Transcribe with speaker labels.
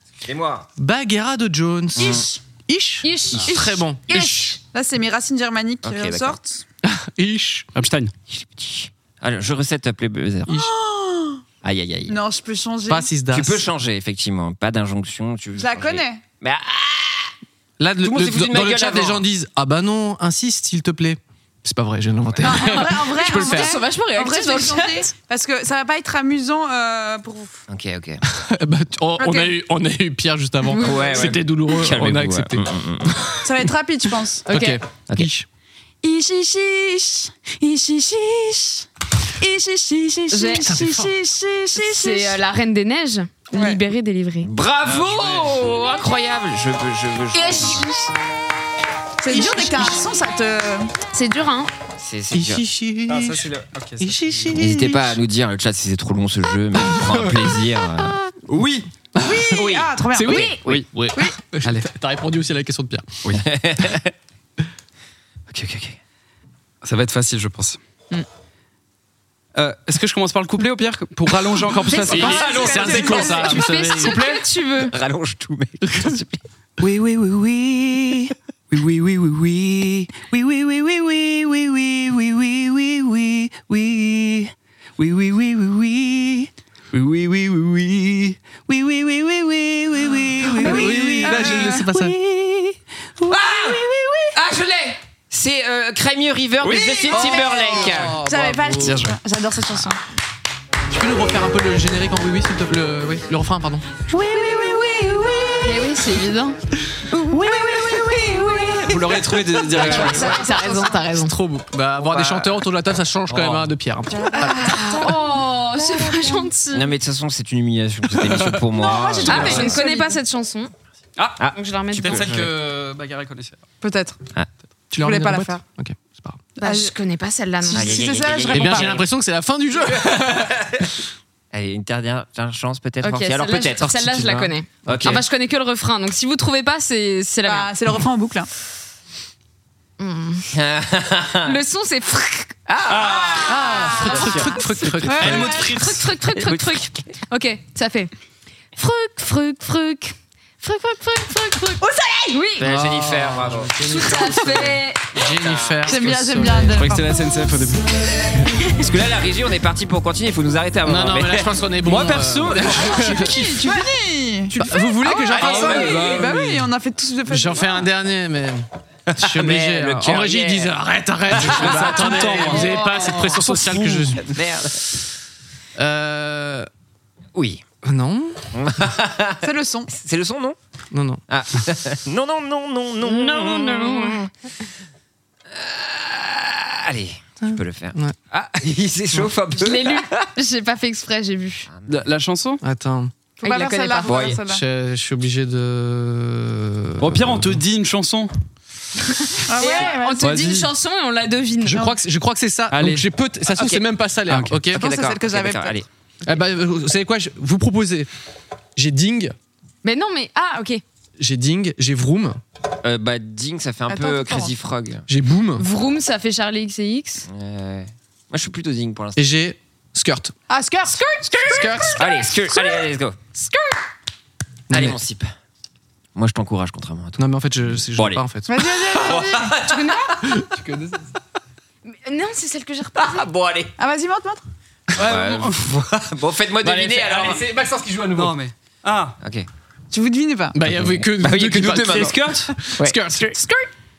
Speaker 1: Excusez-moi.
Speaker 2: Bagheera de Jones.
Speaker 3: Ish.
Speaker 2: Ish.
Speaker 4: Ish.
Speaker 2: Très bon. Ish.
Speaker 3: Là, c'est mes racines germaniques
Speaker 1: Ok,
Speaker 3: qui
Speaker 1: d'accord.
Speaker 3: ressortent.
Speaker 2: Ish.
Speaker 5: Epstein.
Speaker 1: Alors, je recette appelé buzzer.
Speaker 2: Ish.
Speaker 3: Oh
Speaker 1: Aïe, aïe, aïe.
Speaker 3: Non, je peux changer.
Speaker 2: Pas six
Speaker 1: Tu
Speaker 2: d'as.
Speaker 1: peux changer, effectivement. Pas d'injonction. Tu veux
Speaker 3: Je la
Speaker 1: changer.
Speaker 3: connais.
Speaker 1: Mais ah,
Speaker 2: Là, le-
Speaker 1: Tout le monde
Speaker 2: le-
Speaker 1: s'est foutu de ma
Speaker 2: dans le
Speaker 1: gueule
Speaker 2: chat,
Speaker 1: avant.
Speaker 2: les gens disent Ah bah non, insiste s'il te plaît. C'est pas vrai, je viens de l'inventer.
Speaker 3: Non, en vrai, en vrai,
Speaker 2: Je peux
Speaker 3: en
Speaker 2: le faire.
Speaker 3: vrai,
Speaker 4: Ils sont vachement
Speaker 3: en vrai,
Speaker 4: réactifs
Speaker 3: je
Speaker 4: dans
Speaker 3: vais
Speaker 4: le chat.
Speaker 3: changer parce que ça va pas être amusant euh, pour vous.
Speaker 1: Ok, ok.
Speaker 2: Bah, tu- on, on
Speaker 3: Ok.
Speaker 2: a eu, on a eu Pierre juste avant.
Speaker 1: Ouais, ouais.
Speaker 2: C'était douloureux, on
Speaker 1: Calmez-vous,
Speaker 2: a accepté.
Speaker 1: ouais. Mm, mm, mm.
Speaker 3: Ça va être rapide, je pense.
Speaker 2: Ok.
Speaker 4: Ok.
Speaker 1: Ok.
Speaker 2: Ish.
Speaker 3: Ichichiche, ichichiche,
Speaker 4: J'ai- Putain, c'est fort. C'est euh, la Reine des Neiges,
Speaker 3: Ouais.
Speaker 4: libérée, délivrée.
Speaker 2: Ah,
Speaker 1: Bravo Incroyable Je veux, je veux, je veux.
Speaker 3: C'est dur dès que t'as un son, ça te.
Speaker 4: C'est dur, hein
Speaker 1: C'est- c'est dur.
Speaker 2: Ichichi. Ichichi.
Speaker 1: N'hésitez pas à nous dire, le chat, si c'est trop long ce jeu, mais on prend un plaisir. euh.
Speaker 5: Oui.
Speaker 3: Oui. Ah, trop bien.
Speaker 2: C'est oui.
Speaker 1: Oui.
Speaker 2: Oui. Allez. T'as répondu aussi à la question de Pierre.
Speaker 1: Ok, ok, ok.
Speaker 5: Ça va être facile, je pense. Euh, Est-ce que je commence par le couplet au pire pour rallonger encore plus la
Speaker 2: C'est
Speaker 5: séquence
Speaker 2: un déco ça.
Speaker 4: Tu
Speaker 2: vous
Speaker 4: fais
Speaker 2: savez.
Speaker 4: ce que tu veux.
Speaker 1: Rallonge tout, mec. Putain,
Speaker 5: Oui, oui, oui, oui. Oui, oui, oui, oui, oui. Oui, oui, oui, oui, oui, oui, oui, oui, oui, oui, oui. Oui, oui, oui, oui, oui. Oui, oui, oui, oui, oui. Oui, oui, oui, oui, oui, oui, oui, oui, oui, oui.
Speaker 2: Là, je ne sais pas ça.
Speaker 5: Oui, oui, oui, oui.
Speaker 1: Ah, je l'ai C'est euh, Crimey River de Justin Timberlake.
Speaker 2: Oh,
Speaker 3: J'avais pas le
Speaker 2: Bien
Speaker 3: titre.
Speaker 2: joué.
Speaker 3: J'adore cette chanson.
Speaker 2: Tu peux nous refaire un peu le générique en oui oui s'il te plaît. Le, oui, le refrain pardon.
Speaker 4: Eh oui, c'est évident.
Speaker 5: Vous l'aurez trouvé de- directement.
Speaker 4: T'as raison, t'as raison.
Speaker 2: Trop beau. Bah avoir des chanteurs autour de la table ça change quand même hein, de Pierre. un petit peu.
Speaker 4: Oh, c'est pas gentil.
Speaker 1: Non, mais de toute façon, c'est une humiliation, cette émission pour moi.
Speaker 2: euh,
Speaker 4: Ah, mais je ne connais pas cette chanson.
Speaker 5: Ah.
Speaker 1: Ah.
Speaker 4: Donc je la remets
Speaker 5: Peut-être
Speaker 4: dedans.
Speaker 5: celle que Bagara connaissait.
Speaker 3: Peut-être.
Speaker 2: Tu l'as
Speaker 3: voulais
Speaker 2: emmené
Speaker 3: pas
Speaker 2: dans
Speaker 3: la
Speaker 2: boîte Ok, c'est pas
Speaker 4: Bah,
Speaker 2: grave.
Speaker 4: je connais pas celle-là, non.
Speaker 3: Si,
Speaker 1: aïe,
Speaker 3: si c'est
Speaker 1: aïe,
Speaker 3: ça,
Speaker 1: aïe,
Speaker 3: je
Speaker 1: aïe,
Speaker 2: Eh
Speaker 3: réponds
Speaker 2: bien
Speaker 3: pas.
Speaker 2: j'ai l'impression que c'est la fin du jeu.
Speaker 1: Allez, une dernière, dernière chance peut-être.
Speaker 4: Ok,
Speaker 1: Orsi. Alors
Speaker 4: celle-là,
Speaker 1: peut-être.
Speaker 4: je- celle-là,
Speaker 1: Orsi,
Speaker 4: je
Speaker 1: tu
Speaker 4: la
Speaker 1: vas.
Speaker 4: connais.
Speaker 1: Ok.
Speaker 4: Enfin, je connais que le refrain, donc si vous trouvez pas, c'est c'est la merde.
Speaker 3: Bah, C'est le refrain en boucle. hein.
Speaker 4: Ah. Le son, c'est fric,
Speaker 2: Ah, Truc, truc, truc.
Speaker 3: Ouais, ouais.
Speaker 4: truc, truc, truc, truc, truc. Ok, ça fait. Fruc, fruc, fruc. Fruc, fruc, fruc, fruc, fruc. Au soleil Oui Oh.
Speaker 2: Oh.
Speaker 1: Ouais, Ben, Jennifer, bravo.
Speaker 4: Tout à fait
Speaker 2: Jennifer.
Speaker 3: J'aime bien,
Speaker 2: au
Speaker 3: j'aime bien.
Speaker 5: Je
Speaker 3: Adèle.
Speaker 5: croyais que c'était la SNCF au début.
Speaker 1: Parce que là, la régie, on est parti pour continuer. Il faut nous arrêter avant.
Speaker 2: Non, non, mais là, je pense qu'on est bon.
Speaker 5: Moi, perso,
Speaker 2: euh,
Speaker 3: Tu finis. ah
Speaker 2: bah, vous voulez que j'en
Speaker 1: ouais,
Speaker 2: fasse
Speaker 1: ouais,
Speaker 2: un
Speaker 1: ouais.
Speaker 3: Oui,
Speaker 5: bah
Speaker 3: Bah oui, on a fait tous le
Speaker 2: J'en fais un dernier, mais. Je suis obligé.
Speaker 1: Mais le
Speaker 2: hein.
Speaker 1: cœur
Speaker 2: en régie,
Speaker 1: y est.
Speaker 2: ils disent arrête, arrête. Je fais
Speaker 5: ça tout le
Speaker 2: attendez,
Speaker 5: temps, moi.
Speaker 2: vous n'avez pas cette pression sociale que je suis.
Speaker 1: Merde.
Speaker 2: Euh.
Speaker 1: Oui.
Speaker 2: Non,
Speaker 3: C'est le son.
Speaker 1: C'est le son, non
Speaker 2: non, non.
Speaker 1: Ah. non, non, non, non, non.
Speaker 4: Non, non
Speaker 1: Ah, Allez, tu peux le faire.
Speaker 2: Ouais.
Speaker 1: Ah, il s'échauffe un peu.
Speaker 4: Je l'ai lu J'ai pas fait exprès, j'ai vu.
Speaker 5: la, la chanson.
Speaker 2: Attends.
Speaker 4: Ah,
Speaker 3: Faut
Speaker 4: il la
Speaker 3: pas faire
Speaker 4: connaît
Speaker 3: celle-là.
Speaker 4: pas.
Speaker 3: faut pas faire
Speaker 1: Ouais.
Speaker 3: celle-là.
Speaker 2: Je, je suis obligé de.
Speaker 5: Bon, Pierre, on te dit une chanson.
Speaker 3: Ah ouais,
Speaker 4: Et
Speaker 3: ouais.
Speaker 4: on te dit une
Speaker 5: Vas-y.
Speaker 4: chanson et on la devine.
Speaker 2: Je crois que c'est- je crois que c'est ça.
Speaker 5: Allez.
Speaker 2: Donc j'ai peut. Ça se trouve
Speaker 1: Ok.
Speaker 2: c'est même pas ça
Speaker 5: Ah,
Speaker 2: l'air. Ok.
Speaker 5: ok.
Speaker 3: pense que c'est
Speaker 1: d'accord,
Speaker 3: celle que
Speaker 1: ok,
Speaker 3: j'avais peut-être.
Speaker 1: d'accord, Allez.
Speaker 2: Eh ben, euh, vous savez quoi je- Vous proposez. J'ai ding,
Speaker 4: Mais non, mais. Ah, ok.
Speaker 2: j'ai ding, j'ai vroom,
Speaker 1: Euh, bah, ding, ça fait un
Speaker 3: Attends,
Speaker 1: peu
Speaker 3: attends.
Speaker 1: Crazy Frog.
Speaker 2: j'ai boom
Speaker 4: Vroom, ça fait Charlie XCX.
Speaker 1: Euh, Moi, je suis plutôt ding pour l'instant.
Speaker 2: et j'ai skirt.
Speaker 3: Ah, skirt, skirt,
Speaker 2: Skirt.
Speaker 1: Allez, skirt, allez, allez, let's go. Allez,
Speaker 2: Non,
Speaker 1: mon sip. Moi, je t'encourage, contrairement à
Speaker 2: mais-
Speaker 1: toi.
Speaker 2: Non mais en fait je, je
Speaker 1: Bon,
Speaker 2: joue
Speaker 1: allez.
Speaker 2: pas en fait.
Speaker 3: Vas-y, vas-y, vas-y.
Speaker 4: Mais- Non, c'est celle que j'ai reposée.
Speaker 1: Ah, bon, allez.
Speaker 3: Ah, vas-y, monte, monte.
Speaker 1: Ouais, bon, faites-moi
Speaker 2: Bah, allez,
Speaker 1: deviner
Speaker 2: fais-
Speaker 1: alors.
Speaker 2: allez, c'est Maxence qui joue à nouveau.
Speaker 5: Non, mais. Ah,
Speaker 1: Ok.
Speaker 3: Tu vous devinez pas.
Speaker 2: Bah il y avait que
Speaker 1: Bah, il y a que
Speaker 2: que
Speaker 1: nous deux
Speaker 2: pas-
Speaker 5: c'est
Speaker 1: maintenant.
Speaker 5: Skirt
Speaker 1: Ouais.
Speaker 2: Skirt.
Speaker 5: Skirt